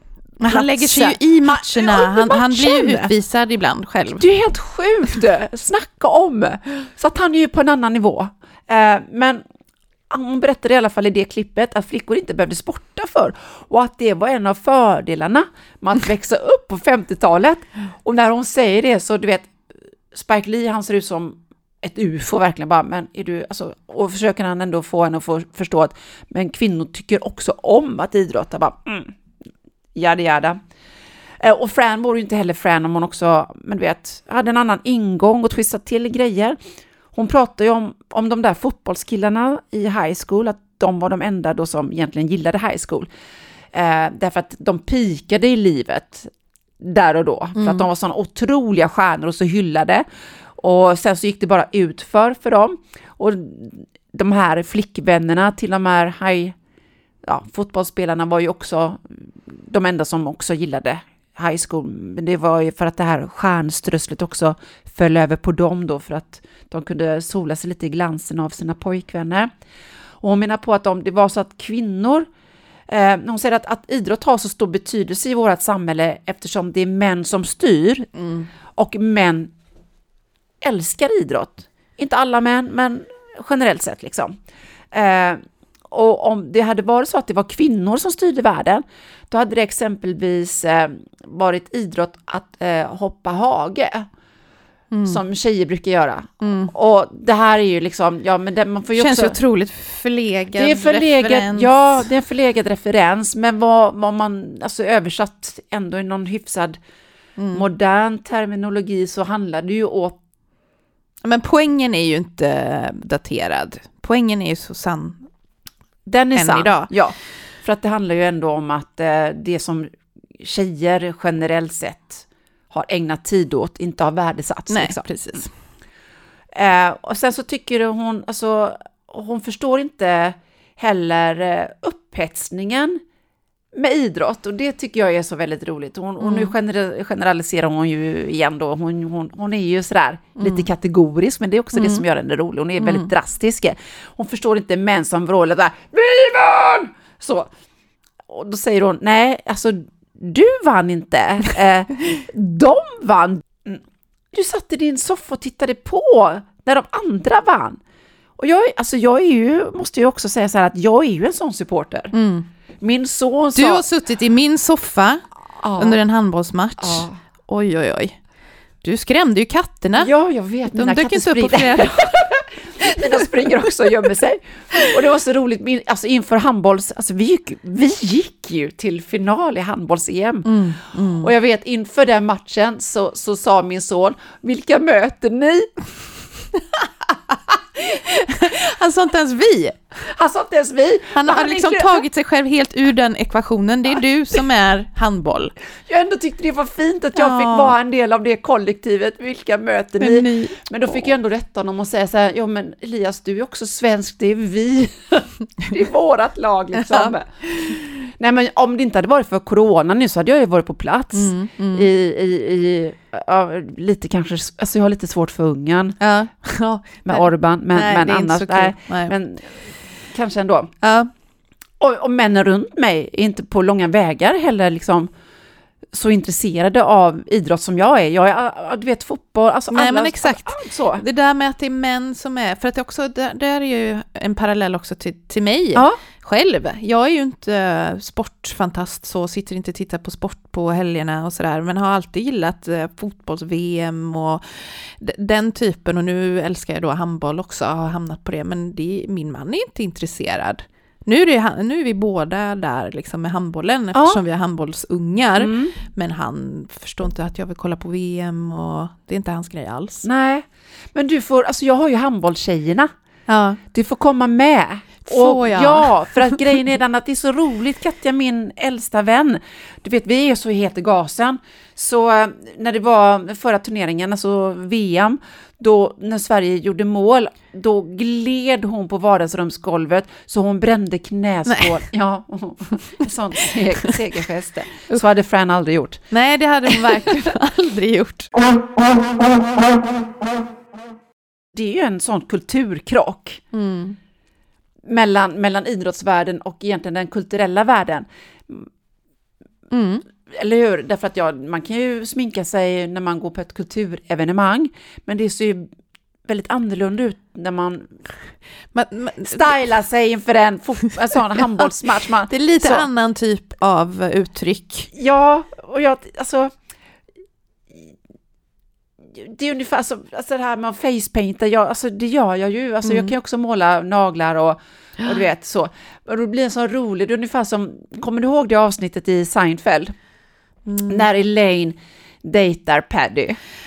Men han lägger sig ju i matcherna. Han- Han, blir ju utvisad ibland själv. Det är helt sjukt! Snacka om! Så att han är ju på en annan nivå. Eh, men hon berättade i alla fall i det klippet att flickor inte behövde sporta för och att det var en av fördelarna med att växa upp på 50-talet. Och när hon säger det så, du vet, Spike Lee, han ser ut som ett ufo verkligen bara, men är du, alltså, och försöker han ändå få henne att få förstå att, men kvinnor tycker också om att idrotta, bara, mm, jada jada. Eh, Och Fran vore ju inte heller Fran om hon också, men du vet, hade en annan ingång och twistade till grejer. Hon pratar ju om, om de där fotbollskillarna i high school, att de var de enda då som egentligen gillade high school. Eh, därför att de pikade i livet där och då, för att de var sådana otroliga stjärnor och så hyllade. Och sen så gick det bara utför för dem. Och de här flickvännerna till de här high, ja, fotbollsspelarna var ju också de enda som också gillade high school. Men det var ju för att det här stjärnströsslet också föll över på dem då för att de kunde sola sig lite i glansen av sina pojkvänner. Och hon menar på att om det var så att kvinnor Eh, hon säger att, att idrott har så stor betydelse i vårt samhälle eftersom det är män som styr och män älskar idrott. Inte alla män, men generellt sett liksom. Eh, och om det hade varit så att det var kvinnor som styrde världen, då hade det exempelvis eh, varit idrott att eh, hoppa hage. Som tjejer brukar göra. Och det här är ju liksom, ja men det, man får ju Känns också... otroligt förlegad Det är förlegad, referens. ja, det är en förlegad referens, men vad, vad man, alltså översatt ändå i någon hyfsad modern terminologi så handlar det ju åt, Men poängen är ju inte daterad. Poängen är ju så sann. Den är Än sann. idag. Ja, för att det handlar ju ändå om att eh, det som tjejer generellt sett har ägnat tid åt inte har värdesatts. Nej, liksom. precis. Eh, och sen så tycker hon, alltså, hon förstår inte heller eh, upphetsningen med idrott och det tycker jag är så väldigt roligt. Hon, och nu gener- generaliserar hon ju igen då, hon, hon, hon är ju sådär lite kategorisk, men det är också det som gör henne rolig. Hon är väldigt drastisk. Hon förstår inte män som vrålar där, vi vann! Så. Och då säger hon, nej, alltså du vann inte, eh, de vann. Mm. Du satt i din soffa och tittade på när de andra vann. Och jag, alltså jag är ju, måste ju också säga så här att jag är ju en sån supporter. Min son sa... Du har suttit i min soffa Ja. under en handbollsmatch. Ja. Oj, oj, oj. Du skrämde ju katterna. Ja, jag vet. De dök inte upp på flera Mina springer också och gömmer sig. Och det var så roligt, min, alltså inför handbolls... Alltså vi gick, vi gick ju till final i handbolls-EM. Mm, Och jag vet, inför den matchen så, så sa min son, vilka möter ni? Han sa inte ens vi. Han sa inte ens vi. Han har liksom är- tagit sig själv helt ur den ekvationen. Det är du som är handboll. Jag ändå tyckte det var fint att jag Ja. fick vara en del av det kollektivet. Vilka möter ni? ni- Men då fick jag ändå rätta honom och säga så här, ja men Elias du är också svensk, det är vi. det är vårat lag liksom. Nej men om det inte hade varit för corona nu så hade jag ju varit på plats Mm, i, i, i ja, lite kanske, alltså jag har lite svårt för Ungern Ja. ja. med Nej. Orban, men, Nej, men annars, Nej. men kanske ändå. Ja. Och, och männen runt mig är inte på långa vägar heller liksom så intresserade av idrott som jag är. Jag är, ah, du vet, fotboll, alltså Nej, alla, men exakt. allt så. Det där med att det är män som är, för att det också, där, där är ju en parallell också till, till mig Ja. själv. Jag är ju inte eh, sportfantast så, sitter inte och tittar på sport på helgerna och sådär, men har alltid gillat eh, fotbolls-VM och den typen, och nu älskar jag då handboll också, har hamnat på det, men det, min man är inte intresserad. Nu är, det, nu är vi båda där liksom med handbollen eftersom vi har handbollsungar, Mm. men han förstår inte att jag vill kolla på VM och det är inte hans grej alls. Nej, men du får, alltså jag har ju handbollstjejerna. Ja. Du får komma med. Får Och jag? Ja, för att grejen är den att det är så roligt, Katja, min äldsta vän. Du vet, vi är så helt i gasen. Så eh, när det var förra turneringen, alltså VM, då när Sverige gjorde mål, då gled hon på vardagsrumsgolvet så hon brände knäskål. Ja, en sån seg- segergest. Så hade Fran aldrig gjort. Nej, det hade hon verkligen aldrig gjort. Det är ju en sån kulturkrock. Mm. mellan, mellan idrottsvärlden och egentligen den kulturella världen. Mm. Eller hur? Därför att ja, man kan ju sminka sig när man går på ett kulturevenemang, men det ser ju väldigt annorlunda ut när man Men, men, stylar sig inför en, fot- en sån handbollsmatch. Man, det är lite så. annan typ av uttryck. Ja, och jag, alltså... Det är ungefär som alltså det här med att facepainta, jag, alltså det gör jag ju. Alltså jag kan ju också måla naglar och, och du vet så. Och det blir en sån rolig, det är ungefär som, kommer du ihåg det avsnittet i Seinfeld? När Elaine dejtar Paddy.